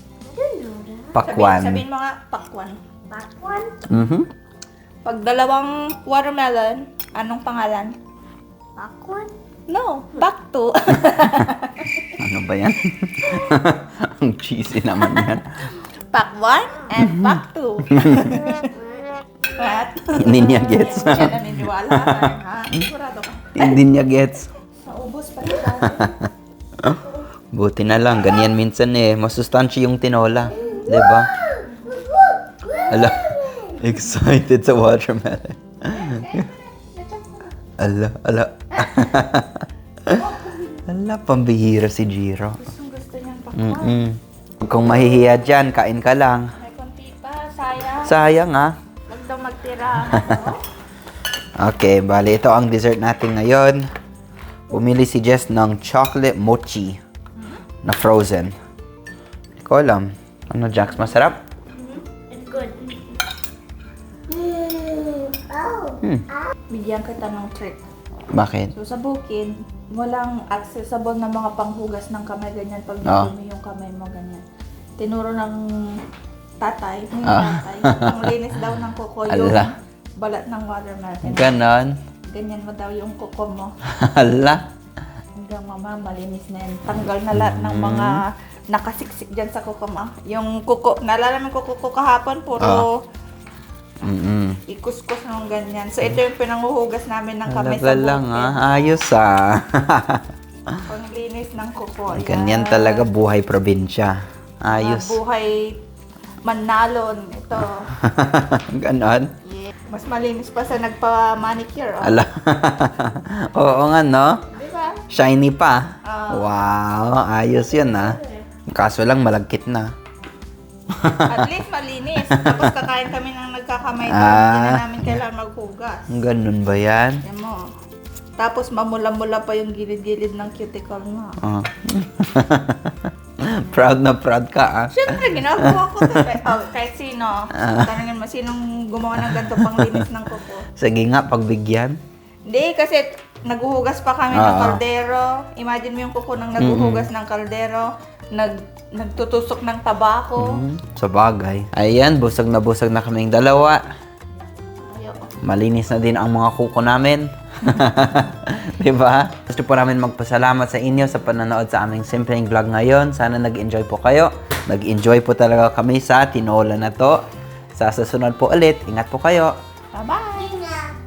Pakwan. Sabihin, sabihin mo nga, pakwan. One? Mhm. Pag dalawang watermelon, anong pangalan? One? No, pakto. Ano ba yan? Ang cheesy naman yan. pak 1 and pak 2. What? Hindi niya gets. Siya naniniwala? Sigurado ka. Hindi niya gets. Naubos pa rin. Buti na lang, ganyan minsan eh. Masustansya yung tinola. ba? Ala, excited sa watermelon. ala, ala. ala, pambihira si Jiro. Gustong gusto niyang pak Mm-mm. Kung mahihiya dyan, kain ka lang. May konti pa, sayang. Sayang ah. Huwag daw magtira. Okay, bali ito ang dessert natin ngayon. Pumili si Jess ng chocolate mochi na frozen. Hindi ko alam. Ano, Jax? Masarap? It's good. Oh. Bigyan kita ng trick. Bakit? So sa bukid, walang accessible na mga panghugas ng kamay ganyan pag Ah. nadumi yung kamay mo ganyan. Tinuro ng tatay, ng Ah. tatay, ang linis daw ng kuko yung Ala. balat ng watermelon. Ganon. Ganyan mo daw yung kuko mo. Hala. Hanggang mama, malinis na yan. Tanggal na lahat ng mga nakasiksik dyan sa kuko mo. Yung kuko, naalala mo yung kuko ko kahapon, puro Mm-mm. ikuskus ng ganyan. So ito yung pinanguhugas namin ng kamay Talaga sa lang bukid. ah. Ayos ah. Panglinis ng kuko. Yan. Ganyan talaga buhay probinsya. Mga Ayos. buhay manalon. Ito. Ganon. Yeah. Mas malinis pa sa nagpa-manicure. Oh. Ala. Oo nga, no? Shiny pa. Ah. Wow, ayos yun ah. Kaso lang malagkit na. At least malinis. Tapos kakain kami ng nagkakamay. Ah. Hindi na namin kailangan maghugas. Ganun ba yan? Yan mo. Tapos mamula-mula pa yung gilid-gilid ng cuticle nga. Ah. proud na proud ka ah. Siyempre, ginagawa ko to. Kahit- oh, kahit sino. Tanungin mo, sinong gumawa ng ganito pang linis ng kuko? Sige nga, pagbigyan. Hindi, kasi naghuhugas pa kami ng Oo. kaldero. Imagine mo yung kuko nang naghuhugas ng kaldero. Nag, nagtutusok ng tabako. Hmm, sa bagay. Ayan, busog na busog na kaming dalawa. Ayoko. Malinis na din ang mga kuko namin. 'Di ba? Gusto po namin magpasalamat sa inyo sa panonood sa aming simpleng vlog ngayon. Sana nag-enjoy po kayo. Nag-enjoy po talaga kami sa tinola na to. Sa susunod po ulit, ingat po kayo. Bye-bye.